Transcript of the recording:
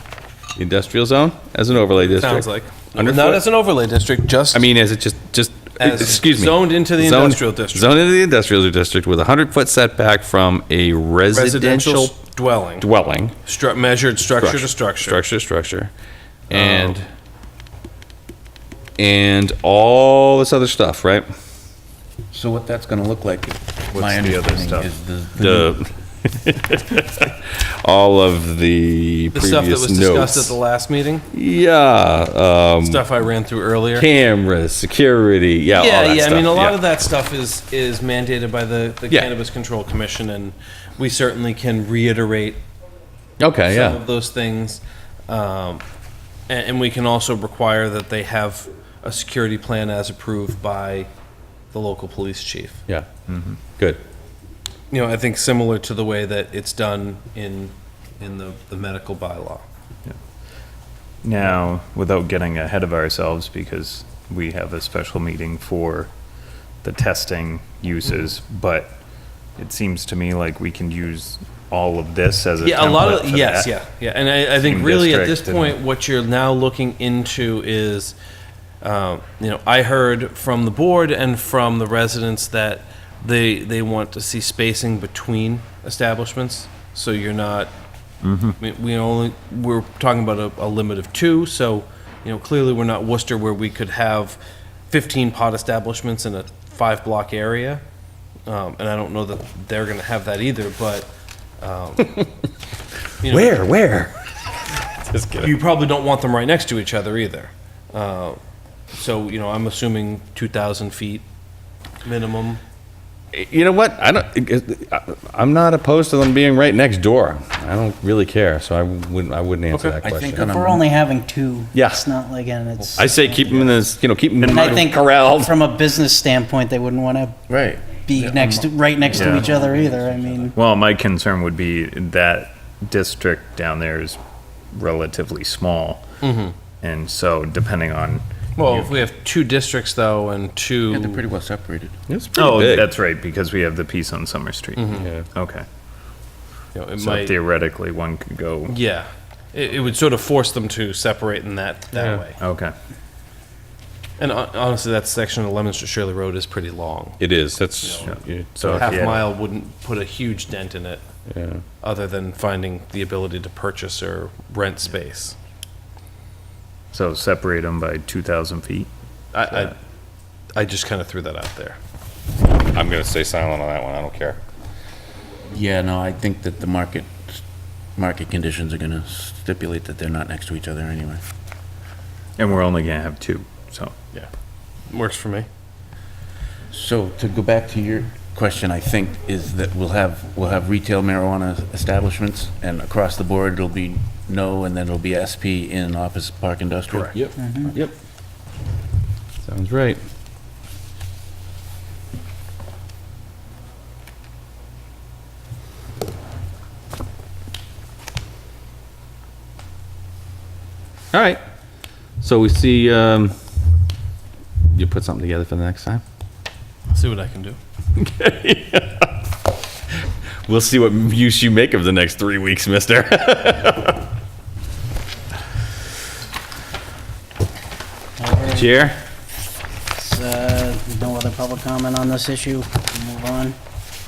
industrial zone as an overlay district. Sounds like. Not Underfoot? as an overlay district, just. I mean, as it just, just, As excuse me. zoned into the Zoned- industrial district. Zoned into the industrial district with a 100-foot setback from a residential Residential dwelling, dwelling. stru- measured structure to structure. Oh. Structure to structure. And, and all this other stuff, right? So what that's gonna look like, my the other understanding stuff? is the. The, all of the Mm-hmm. The stuff that was previous discussed at notes. the last meeting, Yeah, um, stuff I ran through earlier. cameras, security, yeah, all Yeah, that yeah, I stuff, mean, a lot yeah. of that stuff is, is mandated by the, the Yeah. Cannabis Control Commission, and we certainly can reiterate Okay, some yeah, of those things. Um, and, and we can also require that they have a security plan as approved by the local police chief. yeah, good. You know, I think similar to the way that it's done in, in the, the medical bylaw. Now, without getting ahead of ourselves, because we have a special meeting for the testing uses, Mm-hmm. but it seems to me like we can use all of this as a Yeah, a lot of, template for yes, that. yeah, yeah. And I, I think Same really at this district point, and- what you're now looking into is, um, you know, I heard from the board and from the residents that they, they want to see spacing between establishments, so you're not, we- we only, we're talking about a, a limit of two, so, you know, clearly we're not Worcester where we could have 15 pot establishments in a five-block area. Um, And I don't know that they're going to have that either, but. um, you know, where? you probably don't want them right next to each other either. Uh, So, you know, I'm assuming 2,000 feet minimum. You know what? I don't. I- I'm not opposed to them being right next door. I don't really care, so I wouldn't. I wouldn't answer Okay. that I think question. on If we're a, only having two, Yeah. it's not like, and it's. I say keep them in this. You know, keep them And I think corralled. From a business standpoint, they wouldn't want to right, be next, to right next to Yeah. each other either, I mean. Well, my concern would be that district down there is relatively small. Mm-hmm. And so depending on. Well, if we have two districts though, and yeah, they're two, pretty well separated. It's pretty Oh, big. that's right, because we have the piece on Summer Street. Yeah. Okay. you know, Mm-hmm. it So might, theoretically, one could go, yeah. It, it would sort of force them to separate in that, that way. okay. And hon- honestly, that section of Lemonster Shirley Road is pretty long. It is. That's Yeah. so. Half yeah. mile wouldn't put a huge dent in it, Yeah. other than finding the ability to purchase or rent space. So separate them by 2,000 feet? I, I, I just kind of threw that out there. I'm gonna stay silent on that one. I don't care. Yeah, no, I think that the market, market conditions are gonna stipulate that they're not next to each other anyway. And we're only going to have two, so. Works for me. So to go back to your question, I think, is that we'll have, we'll have retail marijuana establishments, and across the board, it'll be no, and then it'll be SP in office park industrial. Yep. Yep. Sounds right. All right. So we see, um, you put something together for the next time? See what I can do. We'll see what use you make of the next three weeks, mister. all right, Chair? it's, uh, No other public comment on this issue, We'll move on.